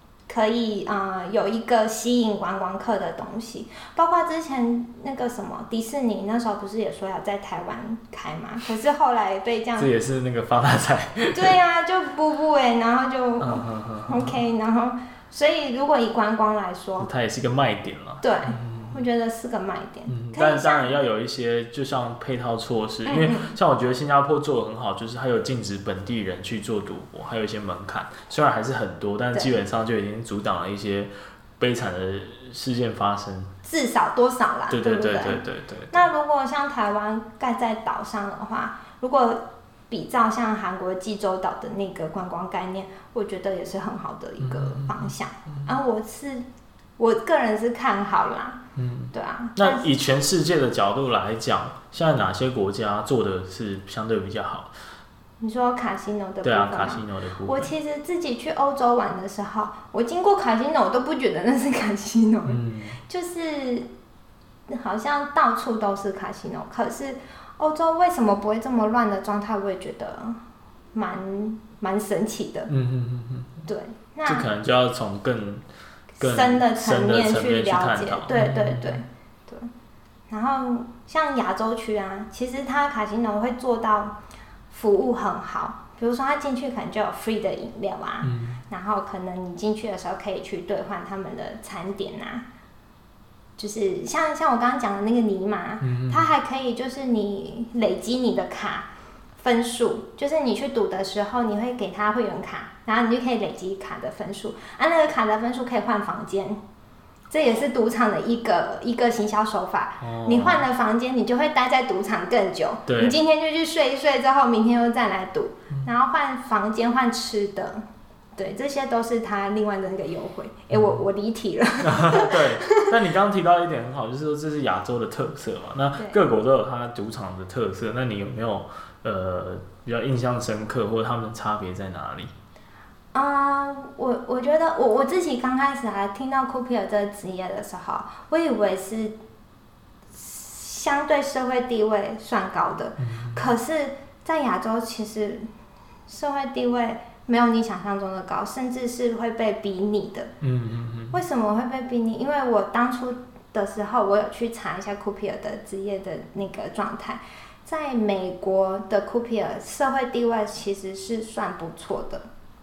可以啊、呃有一个吸引观光客的东西，包括之前那个什么迪士尼，那时候不是也说要在台湾开嘛？可是后来被这样这也是那个发大财。对呀、就步步哎，然后就嗯嗯嗯嗯 OK，然后所以如果以观光来嗯，说，它也是一个卖点了。对，我觉得是个卖点，嗯，可以但当像然要有一些，就像配套措施，嗯因为像我觉得新加坡做的很好，就是它有禁止本地人去做赌博，还有一些门槛，虽然还是很多，但对基本上就已经阻挡了一些悲惨的事件发生。至少多少啦，对对对不对对对对。那如果像台湾盖在岛上的话，如果比照像韩国济州岛的那个观光概念，我觉得也是很好的一嗯个方向。啊，我是我个人是看好啦，嗯，对啊。但那以全世界的角度来讲，现在哪些国家做的是相对比较好？你说卡西诺的部对分啊，吗？卡西诺的部我分。其实自己去欧洲玩的时候，我经过卡西诺，我都不觉得那是卡西诺，嗯就是好像到处都是卡西诺。可是欧洲为什么不会这么乱的状态？我也觉得蛮蛮神奇的嗯。嗯嗯嗯，对，这那可能就要从 更更深的层深的面层去面去了探解讨。，嗯对对对对。然后像亚洲区啊，其实它卡西诺会做到服务很好，比如说它进去可能就有 free 的饮料啊，嗯然后可能你进去的时候可以去兑换他们的餐点啊，就是像像我刚刚讲的那个尼玛，嗯它还可以就是你累积你的卡分数，就是你去赌的时候你会给他会员卡，然后你就可以累积卡的分数，啊那个卡的分数可以换房间，这也是赌场的一个一个行销手法。哦你换了房间，你就会待在赌场更久。对嗯你今天就去睡一睡，之后明天又再来赌，然后换房间换吃的，对，这些都是他另外的那个优惠。哎、我嗯我离题了，对，但你刚刚提到一点很好，就是说这是亚洲的特色嘛，那对各国都有它主场的特色，那你有没有呃比较印象深刻，或者他们的差别在哪里？啊、我我觉得我我自己刚开始还听到 cooper 这个职业的时候，我以为是相对社会地位算高的，嗯可是，在亚洲其实社会地位没有你想象中的高，甚至是会被比拟的。嗯嗯嗯，为什么会被逼你？因为我当初的时候，我有去查一下 Cooper 的职业的那个状态，在美国的 Cooper 社会地位其实是算不错的，